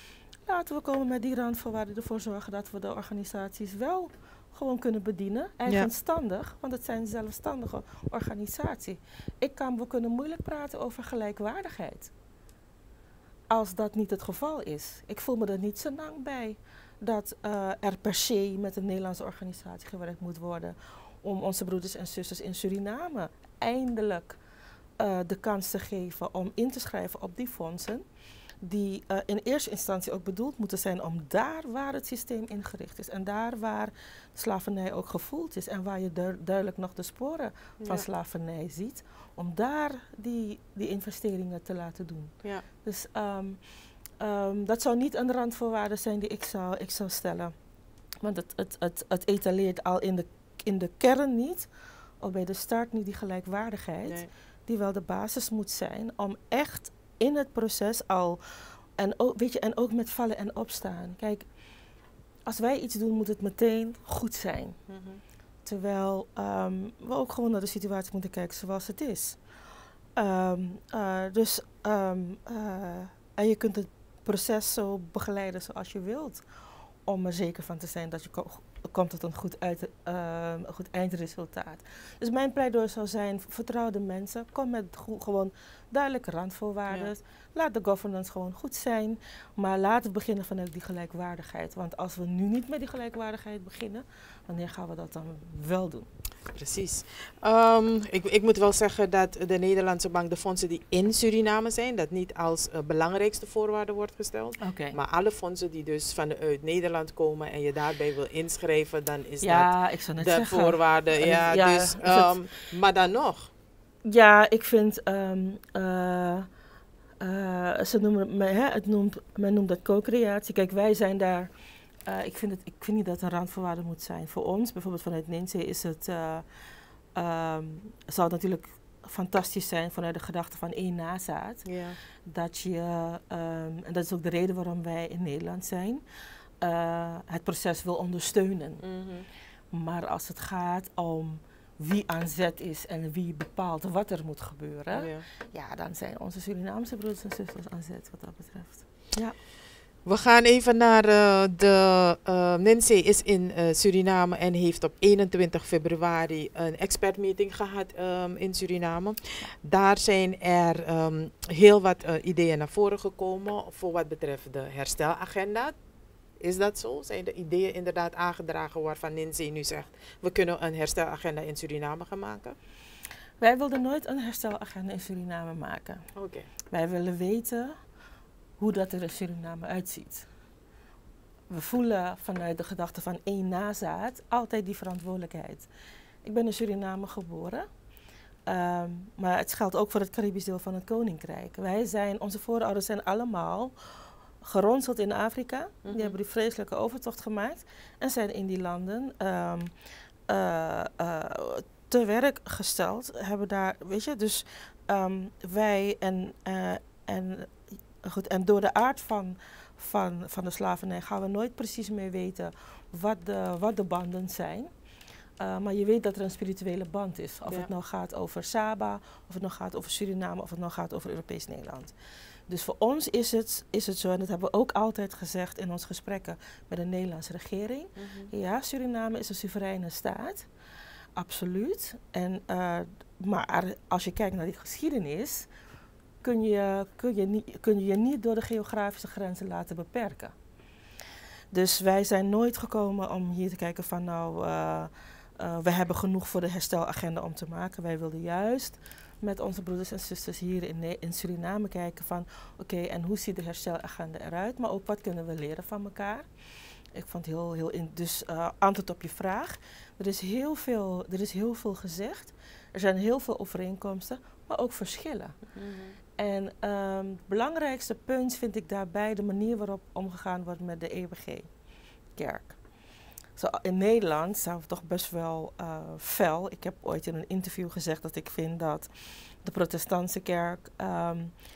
laten we komen met die randvoorwaarden ervoor zorgen dat we de organisaties wel gewoon kunnen bedienen, eigenstandig, want het zijn zelfstandige organisaties. Ik kan, we kunnen moeilijk praten over gelijkwaardigheid. Als dat niet het geval is. Ik voel me er niet zo lang bij dat uh, er per se met een Nederlandse organisatie gewerkt moet worden om onze broeders en zusters in Suriname eindelijk uh, de kans te geven om in te schrijven op die fondsen die uh, in eerste instantie ook bedoeld moeten zijn om daar waar het systeem ingericht is en daar waar slavernij ook gevoeld is en waar je duidelijk nog de sporen van slavernij ziet, om daar die, die investeringen te laten doen. Ja. Dus um, um, dat zou niet een randvoorwaarde zijn die ik zou, ik zou stellen. Want het, het, het, het etaleert al in de, in de kern niet, of bij de start niet die gelijkwaardigheid, nee. die wel de basis moet zijn om echt in het proces al. En ook, weet je, en ook met vallen en opstaan. Kijk, als wij iets doen, moet het meteen goed zijn. Mhm. Terwijl um, we ook gewoon naar de situatie moeten kijken zoals het is. Um, uh, dus, um, uh, en je kunt het proces zo begeleiden zoals je wilt. Om er zeker van te zijn dat je komt tot een goed, uit, uh, goed eindresultaat. Dus mijn pleidooi zou zijn, vertrouw de mensen, kom met gewoon duidelijke randvoorwaarden. Laat de governance gewoon goed zijn, maar laten we beginnen vanuit die gelijkwaardigheid. Want als we nu niet met die gelijkwaardigheid beginnen, wanneer gaan we dat dan wel doen? Precies. Um, ik, ik, moet wel zeggen dat de Nederlandse bank de fondsen die in Suriname zijn, dat niet als uh, belangrijkste voorwaarde wordt gesteld. Okay. Maar alle fondsen die dus vanuit Nederland komen en je daarbij wil inschrijven, dan is ja, dat de zeggen. voorwaarde. Ja, ja, dus, um, maar dan nog. Ja, ik vind. Um, uh, uh, ze noemen, hè, het noemt, men noemt dat co-creatie. Kijk, wij zijn daar uh, ik, vind het, ik vind niet dat het een randvoorwaarde moet zijn. Voor ons, bijvoorbeeld vanuit NINSE, is het, uh, um, zou het natuurlijk fantastisch zijn vanuit de gedachte van één nazaat. Ja. Dat je, um, en dat is ook de reden waarom wij in Nederland zijn, uh, het proces wil ondersteunen. Mm -hmm. Maar als het gaat om wie aan zet is en wie bepaalt wat er moet gebeuren, ja. ja dan zijn onze Surinaamse broeders en zusters aan zet wat dat betreft. Ja. We gaan even naar uh, de. Uh, Nancy is in uh, Suriname en heeft op 21 februari een expertmeeting gehad um, in Suriname. Daar zijn er um, heel wat ideeën naar voren gekomen voor wat betreft de herstelagenda. Is dat zo? Zijn de ideeën inderdaad aangedragen waarvan Nancy nu zegt: we kunnen een herstelagenda in Suriname gaan maken? Wij wilden nooit een herstelagenda in Suriname maken. Oké. Wij willen weten hoe dat er in Suriname uitziet. We voelen vanuit de gedachte van één nazaat altijd die verantwoordelijkheid. Ik ben in Suriname geboren, um, maar het geldt ook voor het Caribisch deel van het Koninkrijk. Wij zijn, onze voorouders zijn allemaal geronseld in Afrika. Mm -hmm. Die mhm. hebben die vreselijke overtocht gemaakt en zijn in die landen um, uh, uh, te werk gesteld. Hebben daar, weet je, dus um, wij en, uh, en Goed, en door de aard van, van, van de slavernij gaan we nooit precies meer weten wat de, wat de banden zijn. Uh, maar je weet dat er een spirituele band is. Of het nou gaat over Saba, of het nou gaat over Suriname, of het nou gaat over Europees Nederland. Dus voor ons is het, is het zo, en dat hebben we ook altijd gezegd in onze gesprekken met de Nederlandse regering. Mhm. Ja, Suriname is een soevereine staat, absoluut. En, uh, maar als je kijkt naar die geschiedenis, kun je, kun, je niet, kun je je niet door de geografische grenzen laten beperken. Dus wij zijn nooit gekomen om hier te kijken van nou, uh, uh, we hebben genoeg voor de herstelagenda om te maken. Wij wilden juist met onze broeders en zusters hier in, in Suriname kijken van oké, en hoe ziet de herstelagenda eruit? Maar ook wat kunnen we leren van elkaar? Ik vond het heel, heel dus uh, antwoord op je vraag. Er is, heel veel, er is heel veel gezegd. Er zijn heel veel overeenkomsten, maar ook verschillen. -hmm. En um, het belangrijkste punt vind ik daarbij de manier waarop omgegaan wordt met de EBG-kerk. In Nederland zijn we toch best wel uh, fel. Ik heb ooit in een interview gezegd dat ik vind dat de protestantse kerk um,